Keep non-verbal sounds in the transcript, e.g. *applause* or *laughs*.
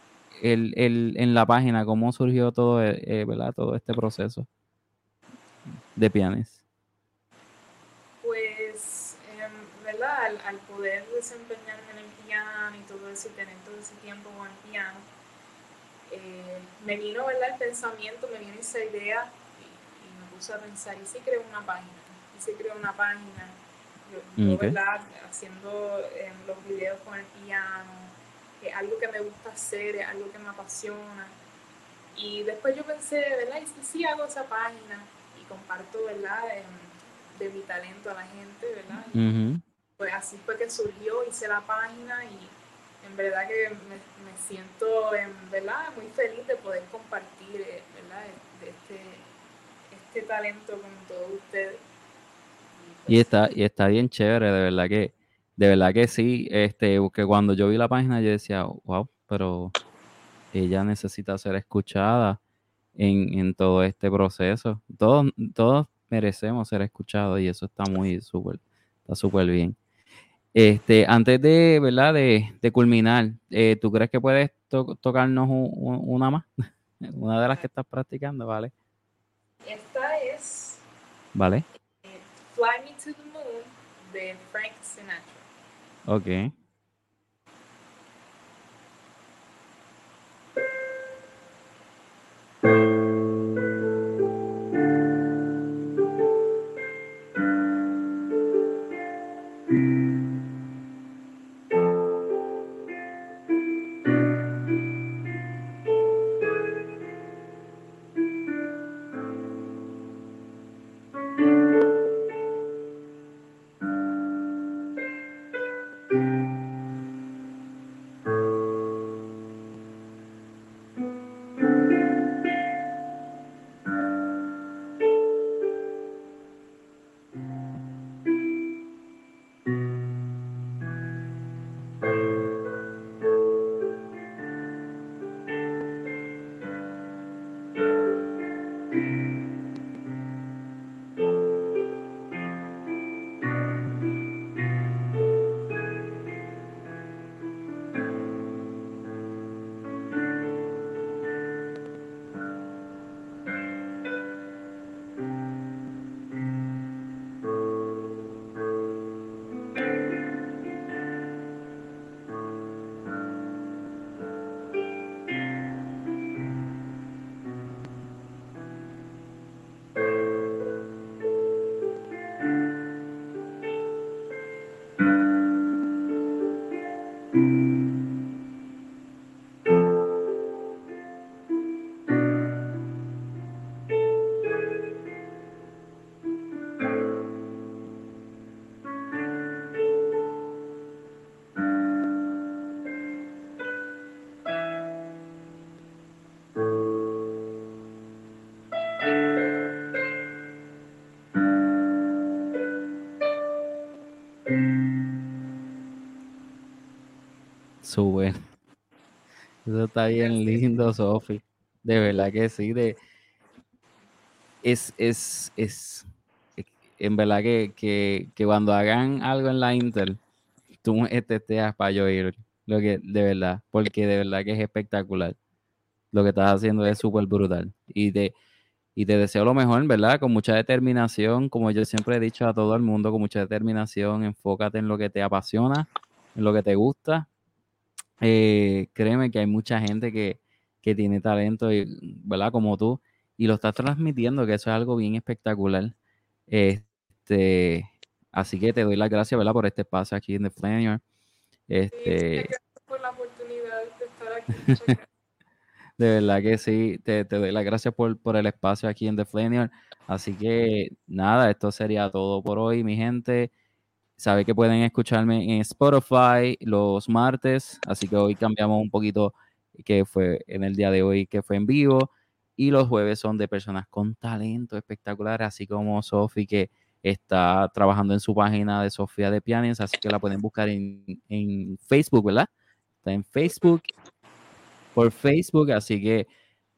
el, el- en la página, cómo surgió todo, eh, eh, ¿verdad? Todo este proceso de pianes. Pues, em, ¿verdad? Al, poder desempeñarme en el piano y todo eso tener todo ese tiempo con el piano, eh, me vino, ¿verdad? El pensamiento, me vino esa idea y, y me puse a pensar, ¿y si creo una página? ¿Y si creo una página? Yo. ¿verdad? Haciendo em, los videos con el piano, es algo que me gusta hacer, es algo que me apasiona. Y después yo pensé, ¿verdad? ¿Y si, si hago esa página y comparto, ¿verdad? Em, de mi talento a la gente, ¿verdad? Pues así fue que surgió, hice la página y en verdad que me, me siento, en verdad, muy feliz de poder compartir, eh, ¿verdad? Este, este talento con todos ustedes. Y está, y está bien chévere, de verdad que, de verdad que sí, este, que cuando yo vi la página yo decía, wow, pero ella necesita ser escuchada en, en todo este proceso. Todos, todos merecemos ser escuchados y eso está muy súper, está súper bien. Este, antes de, ¿verdad? De, de culminar, eh, ¿tú crees que puedes tocarnos una más? *laughs* una de las que estás practicando, ¿vale? Esta es. ¿Vale? Eh, Fly Me to the Moon de Frank Sinatra. Ok. Sube. Eso está bien lindo, Sofi. De verdad que sí. De, es, es, es, en verdad que, que, que cuando hagan algo en la Intel, tú estés para yo ir. Lo que, de verdad, porque de verdad que es espectacular. Lo que estás haciendo es súper brutal. Y te, y te deseo lo mejor, ¿verdad? Con mucha determinación, como yo siempre he dicho a todo el mundo, con mucha determinación, enfócate en lo que te apasiona, en lo que te gusta eh, créeme que hay mucha gente que, tiene talento, y, ¿verdad? Como tú, y lo estás transmitiendo, que eso es algo bien espectacular. Este, así que te doy las gracias, ¿verdad? Por este espacio aquí en The Flanier. Este, por la oportunidad de estar aquí. *laughs* de verdad que sí, te, doy las gracias por, por, el espacio aquí en The Flanier. Así que nada, esto sería todo por hoy, mi gente. Sabe que pueden escucharme en Spotify los martes, así que hoy cambiamos un poquito que fue en el día de hoy que fue en vivo y los jueves son de personas con talento espectacular, así como Sofi que está trabajando en su página de Sofía de Pianes, así que la pueden buscar en, en Facebook, ¿verdad? Está en Facebook, por Facebook, así que